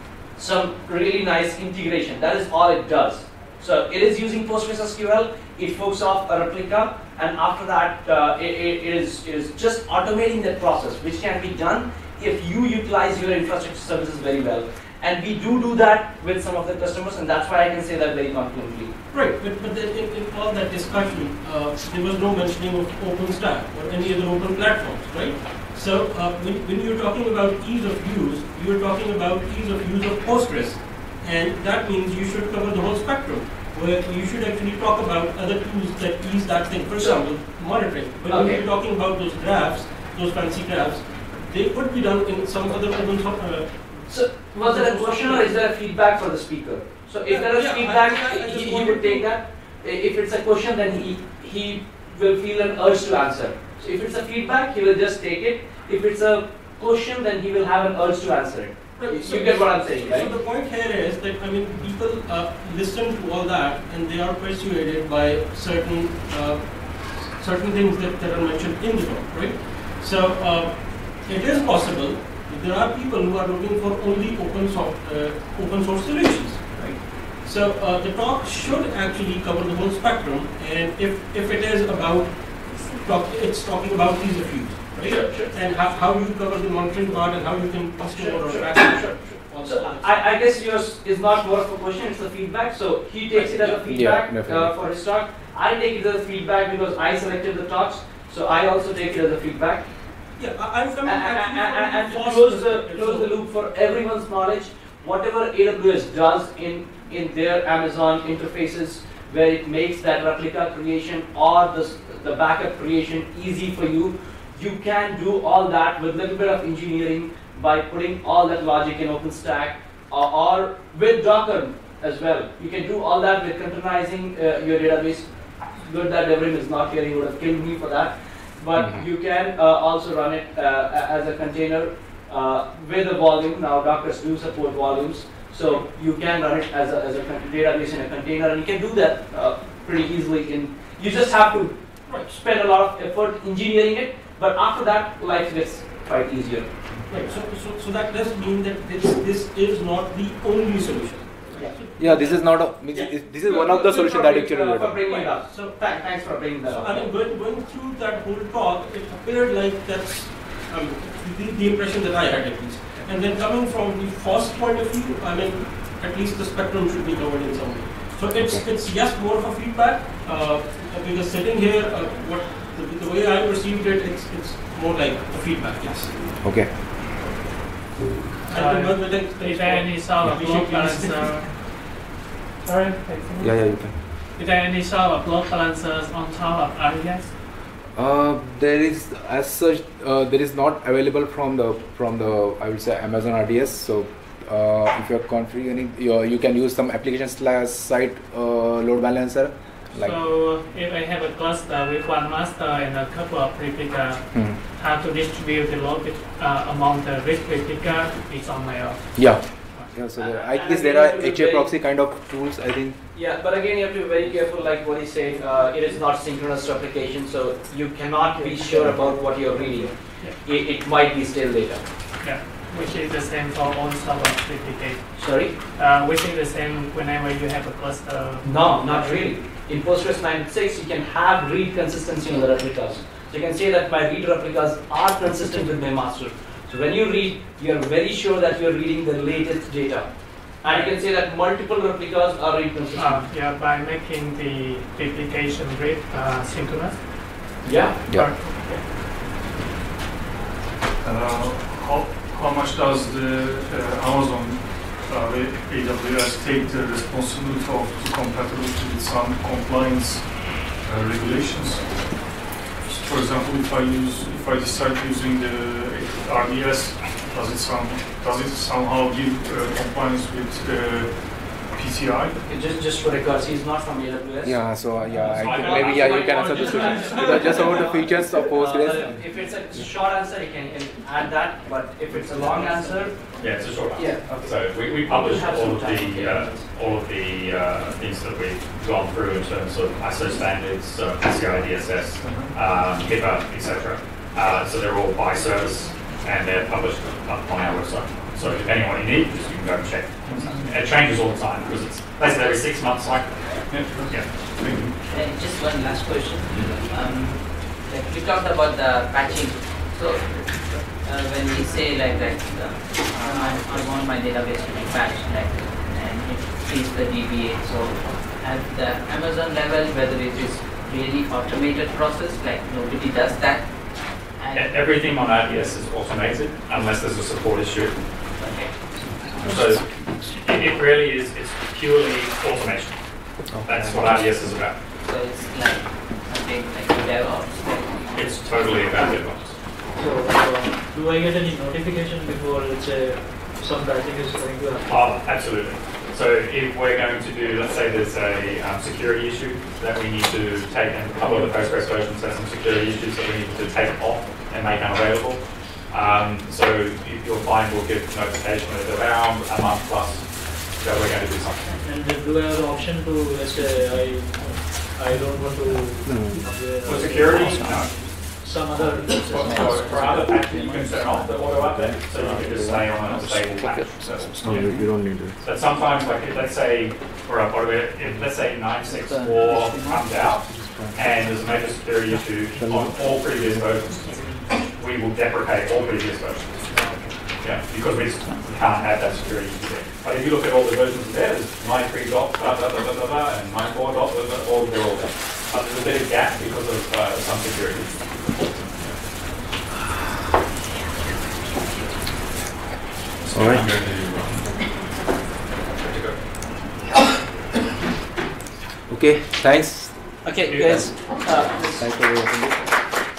some really nice integration. That is all it does. So it is using PostgreSQL. It forks off a replica, and after that, uh, it, it, is, it is just automating that process, which can be done if you utilize your infrastructure services very well. And we do do that with some of the customers, and that's why I can say that very confidently. Right, but, but in, in all that discussion, uh, there was no mentioning of OpenStack or any other open platforms, right? So uh, when, when you're talking about ease of use, you're talking about ease of use of Postgres. And that means you should cover the whole spectrum, where you should actually talk about other tools that ease that thing. For example, monitoring. But okay. when you're talking about those graphs, those fancy graphs, they could be done in some other open source. So, was there a question or is there a feedback for the speaker? So, if Yeah, there is yeah, feedback, I- I he, he would take that. If it's a question, then he he will feel an urge to answer. So, if it's a feedback, he will just take it. If it's a question, then he will have an urge to answer it. Right, You- so- you get what I'm saying, so- right? So the point here is that, I mean, people uh, listen to all that and they are persuaded by certain uh, certain things that, that are mentioned in the talk, right? So uh, it is possible there are people who are looking for only open source, uh, open source solutions, right? So uh, the talk should actually cover the whole spectrum and if, if it is about, talk, it's talking about these issues, right? Sure, sure. And how, how you cover the monitoring part and how you can customer Sure, or sure, track sure, all So. I, I guess yours is not more of a question, it's a feedback. So he takes it as a feedback definitely. uh, for his talk. I take it as a feedback because I selected the talks. So I also take it as a feedback. Yeah, I- I'm And, coming and, and, from and the to close the close the loop for everyone's knowledge, whatever AWS does in in their Amazon interfaces, where it makes that replica creation or the the backup creation easy for you, you can do all that with a little bit of engineering by putting all that logic in OpenStack or, or with Docker as well. You can do all that with containerizing uh, your database. Good that Devrim is not here; he would have killed me for that. But Mhm. you can uh, also run it uh, as a container uh, with a volume. Now Dockers do support volumes, so you can run it as a, as a database in a container, and you can do that uh, pretty easily. In you just have to Right, spend a lot of effort engineering it, but after that, life gets quite easier. right. So, so, so that does mean that this, this is not the only solution. Yeah. Yeah, this is not a. This is one of the solutions that actually. uh, for bringing it Right. up. So, Thank- Thanks for bringing that so up. I mean, going, going through that whole talk, it appeared like that's um, the, the impression that I had at least. And then coming from the FOSS point of view, I mean, at least the spectrum should be covered in some way. So it's it's yes more of a feedback uh, because sitting here, uh, what the, the way I perceived it, it's it's more like a feedback. Yes. Okay. I think not whether it's- Is there any sort of load balancer? Sorry, Yeah, yeah, you can. Is there any sort of load balancers on top of RDS? Uh, there is as such uh, there is not available from the from the I would say Amazon RDS. So uh, if you're configuring, you you can use some application slash site uh, load balancer. Like So if I have a cluster with one master and a couple of replica, Hmm. How to distribute the load uh, among the rich replica is on my own. yeah, yeah. So there, I guess there are to HA proxy kind of tools. I think. Yeah, but again, you have to be very careful, like what he said, uh, it is not synchronous replication, so you cannot be sure about what you're reading. It, it might be stale data. Yeah, which is the same for all sort of replicate. Sorry? Uh, which is the same whenever you have a cluster. No, not really. In Postgres 9.6, you can have read consistency on the replicas. So you can say that my read replicas are consistent with my master. So when you read, you are very sure that you are reading the latest data. And you can say that multiple replicas are read consistent. Uh, yeah, by making the replication rate uh, synchronous. yeah. Yeah. Uh, how, how much does the uh, Amazon uh, AWS take the responsibility of the compatibility with some compliance uh, regulations? For example, if I use, if I decide using the RDS, does it some, does it somehow give uh, compliance with uh, PCI? Just, just for records, he's not from AWS. Yeah. So uh, yeah, So I I maybe yeah, you can answer this question. Because just about the features of Postgres. Uh, if it's a short answer, you can, can add that, but if it's a long answer, Yeah, it's a short answer. yeah. okay. So we, we publish all of the, uh, all of the uh, things that we've gone through in terms of ISO standards, uh, PCI DSS, um, HIPAA, etc. Uh, so they're all by service and they're published on our website. So depending on what you need, just you can go and check. It changes all the time because it's basically every six months cycle. Yeah. Thank. Just one last question. Um, like we talked about the patching. So uh, when we say like that, uh, I, I want my database to be patched, like, and it feeds the DBA. So at the Amazon level, whether it is really automated process, like nobody does that. And, Everything on RDS is automated unless there's a support issue. Okay. So it, it really is, it's purely automation. That's what RDS is about. So it's like something like DevOps. Like, It's totally about DevOps. So, uh, do I get any notification before, let's say, some patching is going to happen? Oh, absolutely. So if we're going to do, let's say there's a um, security issue that we need to take, and a couple of the Postgres versions have some security issues that we need to take off and make unavailable. Um, so you- you'll find we'll give notification with around a month plus that we're going to do something. And do I have the option to, let's say, I, I don't want to. For security, no. Some other. For, for, for other patches, you can turn off the auto update, so you can just stay on a stable patch. So, No, you you don't need it. But sometimes, like, if, let's say, for a, what if, let's say 964 comes out, and there's a major security issue on all previous versions, we will deprecate all previous versions. Yeah, because we can't have that security there. But if you look at all the versions there, there's 93 dot, blah, blah, blah, blah, blah, blah, and 94 dot, blah, blah, all, they're all there. But there's a bit of gap because of uh, some security. All right. Okay, thanks. Okay, guys. Uh, Thanks for your